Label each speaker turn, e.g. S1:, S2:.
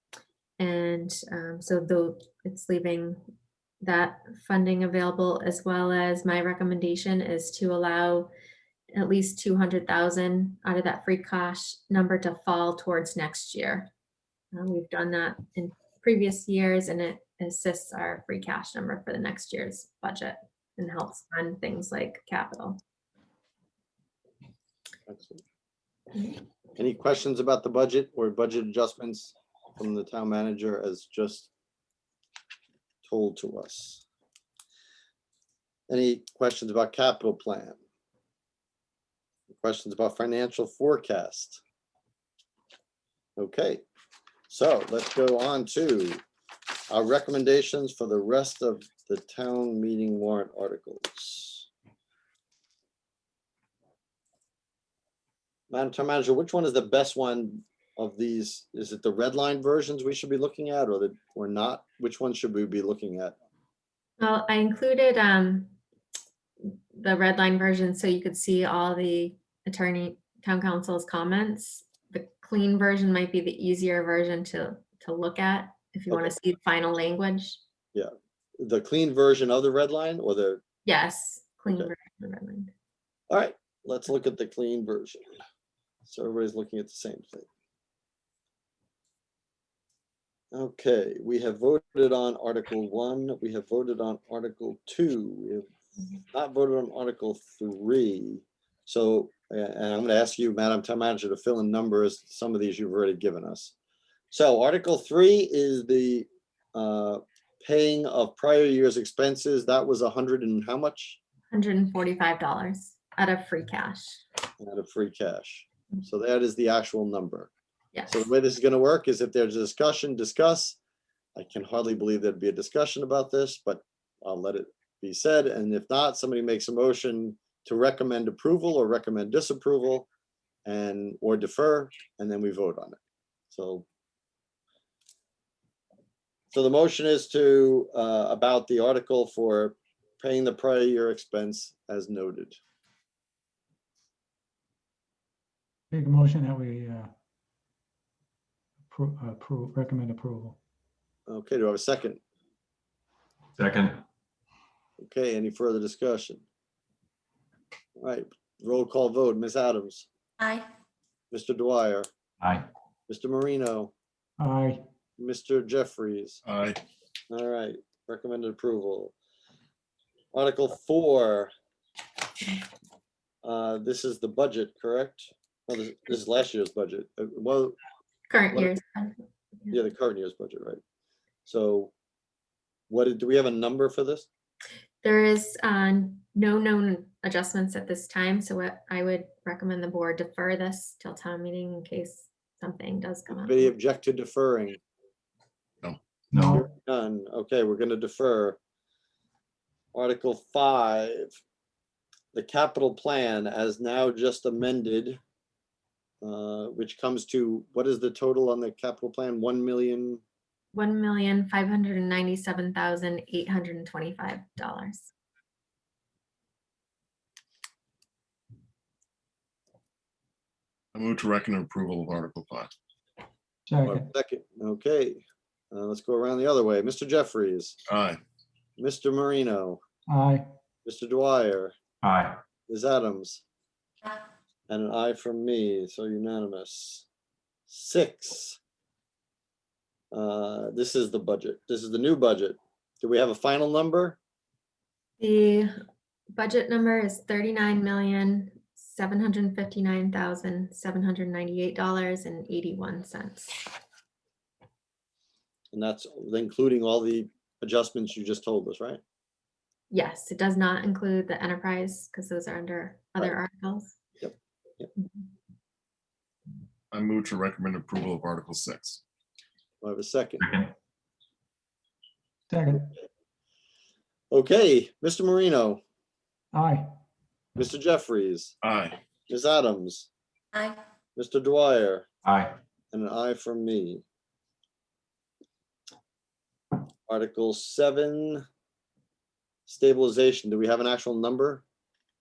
S1: And um, so though it's leaving that funding available as well as my recommendation is to allow at least two hundred thousand out of that free cash number to fall towards next year. Uh, We've done that in previous years and it assists our free cash number for the next year's budget and helps fund things like capital.
S2: Excellent. Any questions about the budget or budget adjustments from the town manager as just told to us? Any questions about capital plan? Questions about financial forecast? Okay, so let's go on to our recommendations for the rest of the town meeting warrant articles. Madam Town Manager, which one is the best one of these? Is it the red line versions we should be looking at or the, or not? Which one should we be looking at?
S1: Well, I included um the red line version so you could see all the attorney, town council's comments. The clean version might be the easier version to to look at if you want to see final language.
S2: The clean version of the red line or the,
S1: Yes, clean
S2: Okay.
S1: version. of red line.
S2: all right, let's look at the clean version. So everybody's looking at the same thing. Okay, we have voted on Article One, we have voted on Article Two, we have not voted on Article Three. So, a- and I'm gonna ask you, Madam Town Manager, to fill in numbers, some of these you've already given us. So Article Three is the uh, paying of prior year's expenses, that was a hundred and how much?
S1: $145 out of free cash.
S2: out of free cash. So that is the actual number.
S1: Yes.
S2: So the way this is gonna work is if there's a discussion, discuss. I can hardly believe there'd be a discussion about this, but I'll let it be said. And if not, somebody makes a motion to recommend approval or recommend disapproval and, or defer, and then we vote on it. So so the motion is to, uh, about the article for paying the prior year expense as noted.
S3: Big motion that we uh, appro- approve, recommend approval.
S2: Okay, do I have a second?
S4: Second,
S2: Okay, any further discussion? All right, roll call vote, Ms. Adams,
S5: Aye.
S2: Mr. Dwyer,
S4: aye.
S2: Mr. Marino,
S3: Aye,
S2: Mr. Jeffries.
S4: Aye.
S2: All right, recommended approval. Article four. Uh, this is the budget, correct? Well, this this is last year's budget. Uh, Well,
S1: Current
S2: What-
S1: year's.
S2: yeah, the current year's budget, right? So what, did- do we have a number for this?
S1: There is uh, no known adjustments at this time, so what I would recommend the board defer this till town meeting in case something does come up.
S2: Anybody object to deferring?
S4: No,
S2: None. Okay, we're gonna defer. Article five, the capital plan as now just amended, uh, which comes to, what is the total on the capital plan? One million?
S1: One million, five hundred and ninety-seven thousand, eight hundred and twenty-five dollars.
S6: I move to recommend approval of Article Five.
S3: second,
S2: Second, okay. Uh, let's go around the other way. Mr. Jeffries,
S6: Aye.
S2: Mr. Marino,
S3: aye,
S2: Mr. Dwyer,
S4: aye.
S2: Ms. Adams,
S5: Aye.
S2: and an aye from me, so unanimous. Six. Uh, this is the budget. This is the new budget. Do we have a final number?
S1: The budget number is thirty-nine million, seven hundred and fifty-nine thousand, seven hundred and ninety-eight dollars and eighty-one cents.
S2: And that's including all the adjustments you just told us, right?
S1: Yes, it does not include the enterprise because those are under other articles.
S6: I move to recommend approval of Article Six.
S2: Do I have a second?
S4: Second,
S3: second,
S2: Okay, Mr. Marino,
S3: aye,
S2: Mr. Jeffries,
S6: Aye.
S2: Ms. Adams,
S5: Aye.
S2: Mr. Dwyer,
S4: aye.
S2: and an aye from me. Article seven. Stabilization. Do we have an actual number?